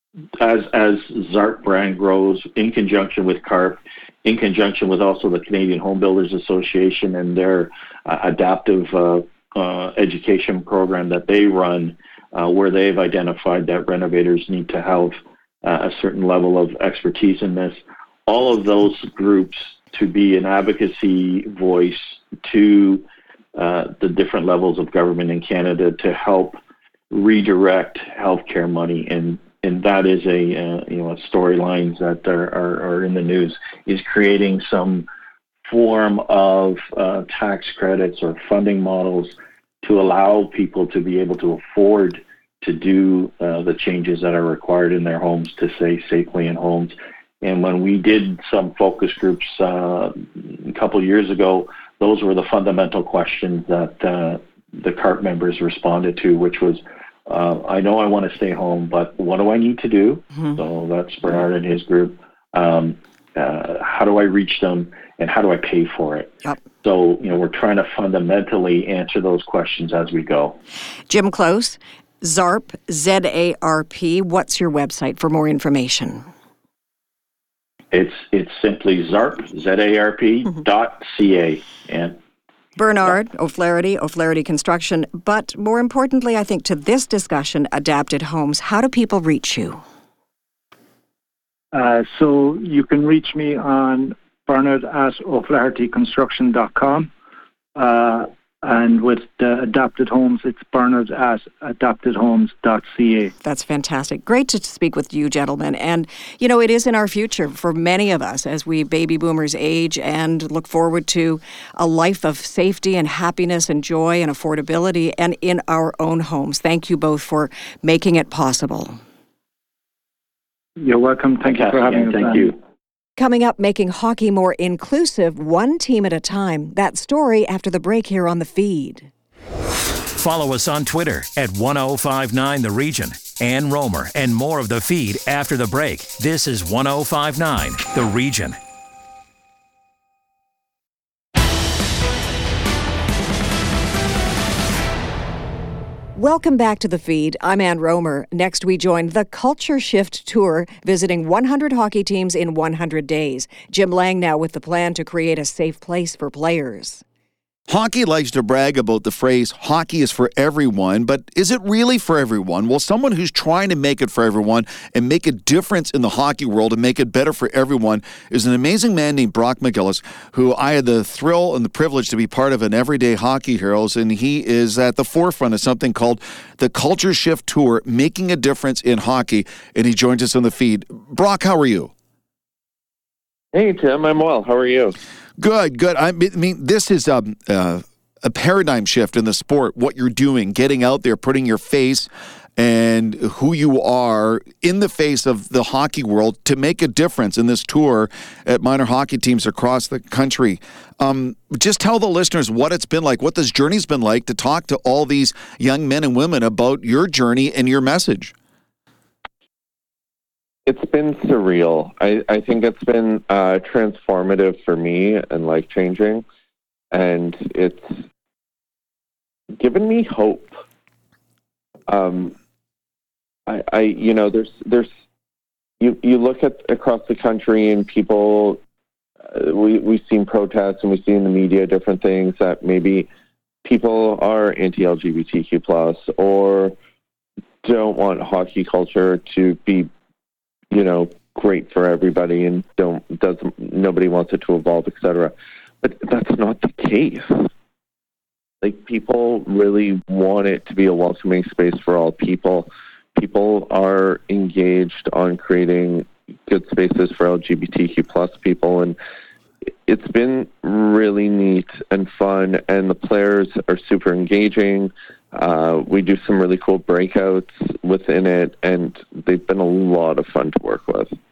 as as ZARP brand grows in conjunction with CARP, in conjunction with also the Canadian Home Builders Association and their uh, adaptive education program that they run where they've identified that renovators need to have a certain level of expertise in this. All of those groups to be an advocacy voice to uh, the different levels of government in Canada to help redirect healthcare money and and that is a uh, you know storylines that are, are, are, in the news is creating some form of uh, tax credits or funding models to allow people to be able to afford to do uh, the changes that are required in their homes to stay safely in homes. And when we did some focus groups uh, a couple of years ago, those were the fundamental questions that uh, the CARP members responded to, which was, uh, I know I want to stay home, but what do I need to do? Mm-hmm. So that's Bernard and his group. Um, uh, how do I reach them, and how do I pay for it? Yep. So, you know, we're trying to fundamentally answer those questions as we go. Jim Close, ZARP, Z A R P. What's your website for more information? It's it's simply ZARP, Z A R P mm-hmm. dot C A. And Bernard O'Flaherty, O'Flaherty Construction. But more importantly, I think to this discussion, Adapted Homes, how do people reach you? Uh, so you can reach me on Bernard at O'Flahertyconstruction.com. Uh, and with the adapted homes, it's Bernard at adaptedhomes.ca. That's fantastic. Great to speak with you, gentlemen. And, you know, it is in our future for many of us as we baby boomers age and look forward to a life of safety and happiness and joy and affordability and in our own homes. Thank you both for making it possible. You're welcome. Thank you for having us. Thank you. Coming up, making hockey more inclusive, one team at a time. That story after the break here on the feed. Follow us on Twitter at 1059 The Region. Ann Rohmer and more of the feed after the break. This is 1059 The Region. Welcome back to the feed. I'm Ann Rohmer. Next, we join the Culture Shift Tour, visiting 100 hockey teams in 100 days. Jim Lang now with the plan to create a safe place for players. Hockey likes to brag about the phrase hockey is for everyone, but is it really for everyone? Well, someone who's trying to make it for everyone and make a difference in the hockey world and make it better for everyone is an amazing man named Brock McGillis, who I had the thrill and the privilege to be part of an everyday hockey heroes, and he is at the forefront of something called the Culture Shift Tour, making a difference in hockey, and he joins us on the feed. Brock, how are you? Hey, Jim, I'm well. How are you? Good, good. I mean, this is um, uh, a paradigm shift in the sport. What you're doing, getting out there, putting your face and who you are in the face of the hockey world to make a difference in this tour at minor hockey teams across the country. Um, just tell the listeners what it's been like, what this journey's been like to talk to all these young men and women about your journey and your message. It's been surreal. I, I think it's been uh, transformative for me and life changing. And it's given me hope. Um, I, I, you know, there's, there's, you, you look at across the country and people, uh, we, we've seen protests and we see in the media different things that maybe people are anti-LGBTQ plus or don't want hockey culture to be you know, great for everybody and don't doesn't nobody wants it to evolve, etc. But that's not the case. Like people really want it to be a welcoming space for all people. People are engaged on creating good spaces for LGBTQ plus people and it's been really neat and fun and the players are super engaging uh, we do some really cool breakouts within it, and they've been a lot of fun to work with.